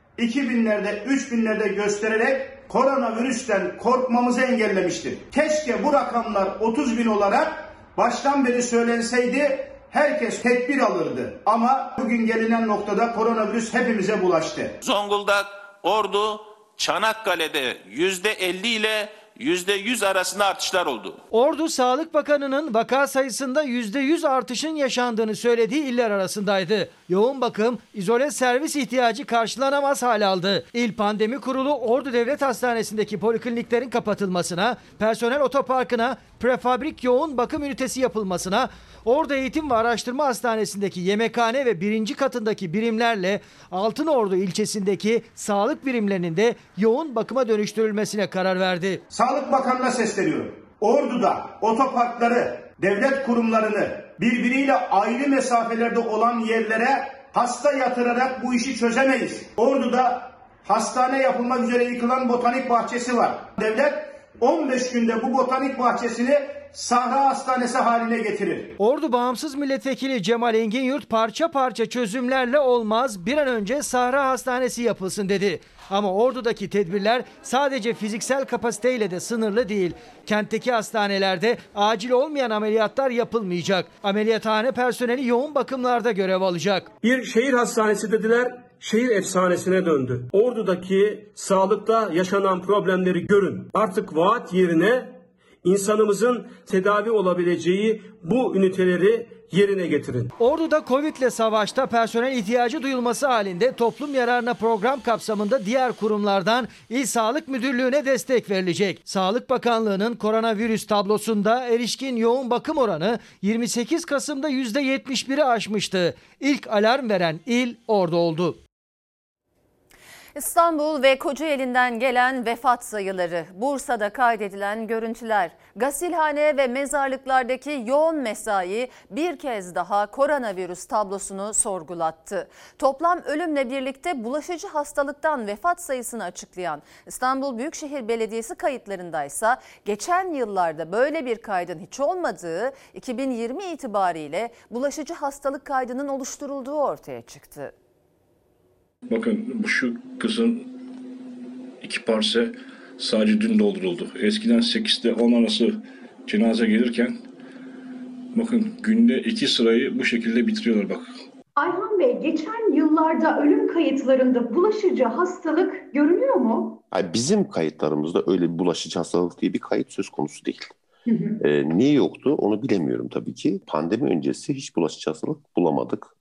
2000'lerde, 3000'lerde göstererek koronavirüsten korkmamızı engellemiştir. Keşke bu rakamlar 30 bin olarak baştan beri söylenseydi herkes tedbir alırdı. Ama bugün gelinen noktada koronavirüs hepimize bulaştı. Zonguldak, Ordu, Çanakkale'de %50 ile %100 arasında artışlar oldu. Ordu Sağlık Bakanı'nın vaka sayısında %100 artışın yaşandığını söylediği iller arasındaydı. Yoğun bakım, izole servis ihtiyacı karşılanamaz hale aldı. İl Pandemi Kurulu Ordu Devlet Hastanesi'ndeki polikliniklerin kapatılmasına, personel otoparkına, prefabrik yoğun bakım ünitesi yapılmasına, Ordu Eğitim ve Araştırma Hastanesi'ndeki yemekhane ve birinci katındaki birimlerle Altınordu ilçesindeki sağlık birimlerinin de yoğun bakıma dönüştürülmesine karar verdi. Sağlık Bakanı'na sesleniyorum. Ordu'da otoparkları, devlet kurumlarını birbiriyle ayrı mesafelerde olan yerlere hasta yatırarak bu işi çözemeyiz. Ordu'da hastane yapılmak üzere yıkılan botanik bahçesi var. Devlet 15 günde bu botanik bahçesini Sahra Hastanesi haline getirir. Ordu Bağımsız Milletvekili Cemal Enginyurt parça parça çözümlerle olmaz bir an önce Sahra Hastanesi yapılsın dedi. Ama Ordu'daki tedbirler sadece fiziksel kapasiteyle de sınırlı değil. Kentteki hastanelerde acil olmayan ameliyatlar yapılmayacak. Ameliyathane personeli yoğun bakımlarda görev alacak. Bir şehir hastanesi dediler, şehir efsanesine döndü. Ordu'daki sağlıkta yaşanan problemleri görün. Artık vaat yerine insanımızın tedavi olabileceği bu üniteleri yerine getirin. Ordu'da Covid ile savaşta personel ihtiyacı duyulması halinde toplum yararına program kapsamında diğer kurumlardan İl Sağlık Müdürlüğü'ne destek verilecek. Sağlık Bakanlığı'nın koronavirüs tablosunda erişkin yoğun bakım oranı 28 Kasım'da %71'i aşmıştı. İlk alarm veren il Ordu oldu. İstanbul ve Kocaeli'nden gelen vefat sayıları, Bursa'da kaydedilen görüntüler, gasilhane ve mezarlıklardaki yoğun mesai bir kez daha koronavirüs tablosunu sorgulattı. Toplam ölümle birlikte bulaşıcı hastalıktan vefat sayısını açıklayan İstanbul Büyükşehir Belediyesi kayıtlarındaysa geçen yıllarda böyle bir kaydın hiç olmadığı 2020 itibariyle bulaşıcı hastalık kaydının oluşturulduğu ortaya çıktı. Bakın bu şu kızın iki parse sadece dün dolduruldu. Eskiden 8'de 10 arası cenaze gelirken bakın günde iki sırayı bu şekilde bitiriyorlar bak. Ayhan Bey, geçen yıllarda ölüm kayıtlarında bulaşıcı hastalık görünüyor mu? Yani bizim kayıtlarımızda öyle bir bulaşıcı hastalık diye bir kayıt söz konusu değil. Ee, niye yoktu onu bilemiyorum tabii ki. Pandemi öncesi hiç bulaşıcı hastalık bulamadık.